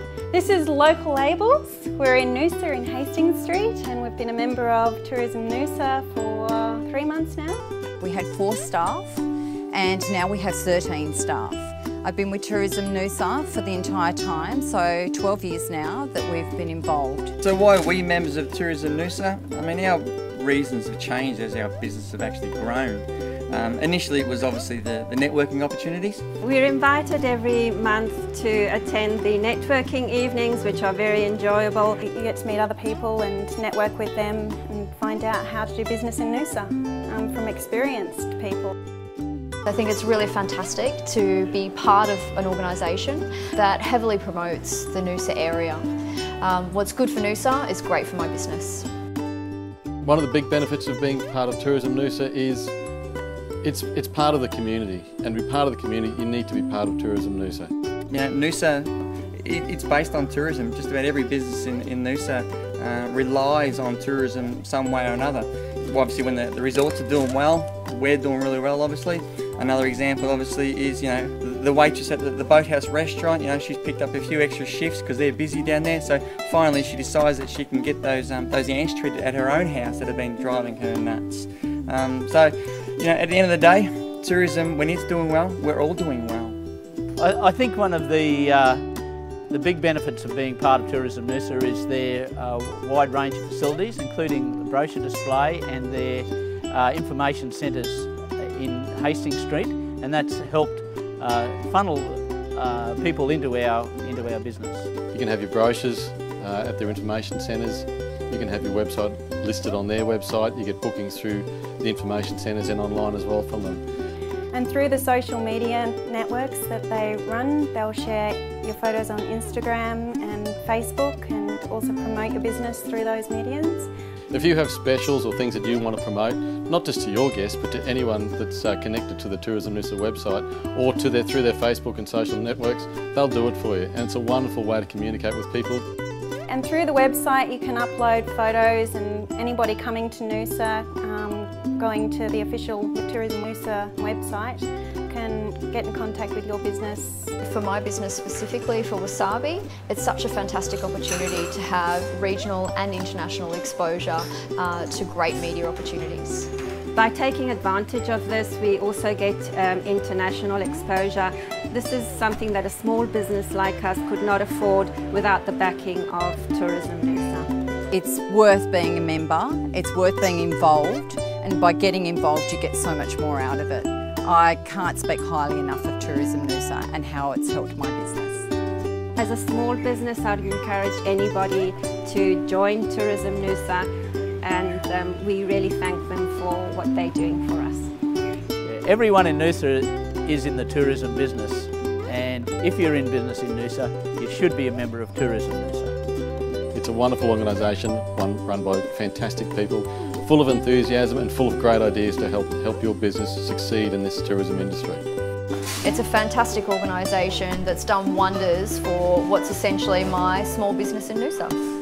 This is Local Labels. We're in Noosa in Hastings Street and we've been a member of Tourism Noosa for three months now. We had four staff and now we have 13 staff. I've been with Tourism Noosa for the entire time, so 12 years now that we've been involved. So why are we members of Tourism Noosa? I mean, our reasons have changed as our business have actually grown. Um, initially it was obviously the, the networking opportunities. We're invited every month to attend the networking evenings which are very enjoyable. You get to meet other people and network with them and find out how to do business in Noosa um, from experienced people. I think it's really fantastic to be part of an organisation that heavily promotes the Noosa area. Um, what's good for Noosa is great for my business. One of the big benefits of being part of Tourism Noosa is it's, it's part of the community and to be part of the community you need to be part of Tourism Noosa. You Noosa, it, it's based on tourism. Just about every business in, in Noosa uh, relies on tourism some way or another. Obviously when the, the resorts are doing well, we're doing really well obviously. Another example obviously is, you know, the waitress at the, the Boathouse restaurant, you know, she's picked up a few extra shifts because they're busy down there. So finally she decides that she can get those um, those ants treated at her own house that have been driving her nuts. Um, so, you know, at the end of the day, tourism, when it's doing well, we're all doing well. I, I think one of the uh, the big benefits of being part of Tourism Noosa is their uh, wide range of facilities, including the brochure display and their uh, information centres in Hastings Street and that's helped uh, funnel uh, people into our, into our business. You can have your brochures uh, at their information centres, you can have your website listed on their website, you get bookings through the information centres and online as well from them. And through the social media networks that they run, they'll share your photos on Instagram and Facebook and also promote your business through those mediums. If you have specials or things that you want to promote, not just to your guests, but to anyone that's uh, connected to the Tourism Noosa website or to their, through their Facebook and social networks, they'll do it for you. And it's a wonderful way to communicate with people. And through the website you can upload photos and anybody coming to Noosa, um, going to the official Tourism Noosa website, can get in contact with your business. For my business specifically, for Wasabi, it's such a fantastic opportunity to have regional and international exposure uh, to great media opportunities. By taking advantage of this, we also get um, international exposure. This is something that a small business like us could not afford without the backing of Tourism Noosa. It's worth being a member, it's worth being involved, and by getting involved you get so much more out of it. I can't speak highly enough of Tourism Noosa and how it's helped my business. As a small business, I'd encourage anybody to join Tourism Noosa and um, we really thank them for what they're doing for us. everyone in Noosa is in the tourism business and if you're in business in Noosa, you should be a member of Tourism Noosa. It's a wonderful organisation, one run by fantastic people full of enthusiasm and full of great ideas to help, help your business succeed in this tourism industry. It's a fantastic organisation that's done wonders for what's essentially my small business in Noosa.